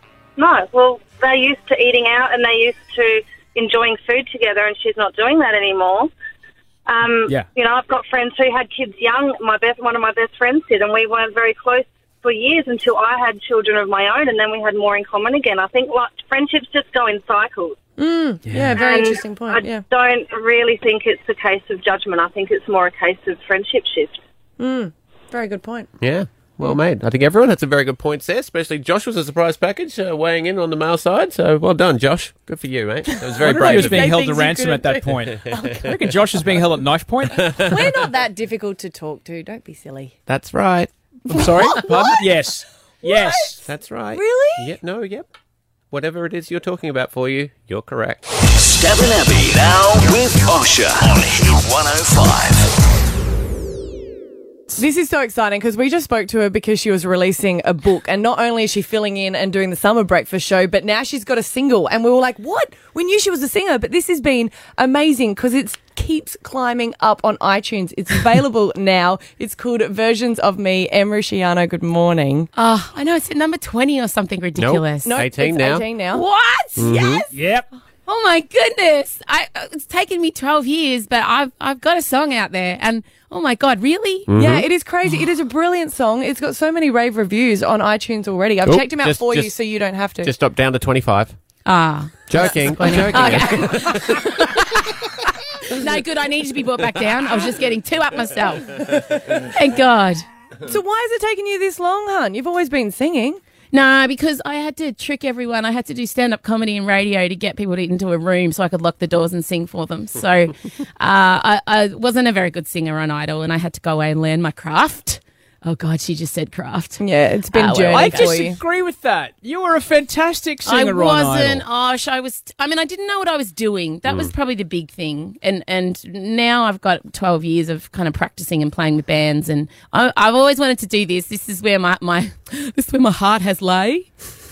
No, well, they're used to eating out and they're used to enjoying food together, and she's not doing that anymore. Um, Yeah. You know, I've got friends who had kids young. My best, one of my best friends did, and we weren't very close for years until I had children of my own, and then we had more in common again. I think like friendships just go in cycles. Yeah, And very interesting point. I Oh, yeah. don't really think it's a case of judgment. I think it's more a case of friendship shift. Very good point. Yeah. Well made. I think everyone had some very good points there, especially Josh was a surprise package uh, weighing in on the male side. So well done, Josh. Good for you, mate. That was very he brave. was Of you. being held to things you ransom at that point. I reckon Josh is being held at knife point. We're not that difficult to talk to. Don't be silly. That's right. I'm sorry. Pardon? Yes. Yes. That's right. Really? Yeah. No. Yep. Whatever it is you're talking about for you, you're correct. Stabbin' Abbey now with Osher on Hit 105. This is so exciting because we just spoke to her because she was releasing a book, and not only is she filling in and doing the summer breakfast show, but now she's got a single. And we were like, "What? We knew she was a singer, but this has been amazing because it keeps climbing up on iTunes. It's available now. It's called Versions of Me. Emery Shiano, good morning. Oh, I know. It's at number 20 or something ridiculous. No. 18 Uh, it's now. 18 now. What? Yes. Yep. Oh my goodness. I uh, it's taken me 12 years, but I've I've got a song out there and oh my god, really? Mm-hmm. Yeah, it is crazy. It is a brilliant song. It's got so many rave reviews on iTunes already. I've Oh, checked them out just- for you just- so you don't have to. Just drop down to 25. Ah. Joking. I'm joking. No good. I needed to be brought back down. I was just getting too up myself. Thank god. So why is it taking you this long, hun? You've always been singing. Nah, because I had to trick everyone. I had to do stand up comedy and radio to get people to, into a room so I could lock the doors and sing for them. So uh, I, I wasn't a very good singer on Idol and I had to go away and learn my craft. Oh, God, she just said craft. Yeah, it's been journey I for you. disagree with that. You were a fantastic singer I on Idol. wasn't. Osh, I was. I mean, I didn't know what I was doing. That was Mm. probably the big thing. And and now I've got twelve years of kind of practicing and playing with bands. And I, I've always wanted to do this. This is where my my this is where my heart has lay.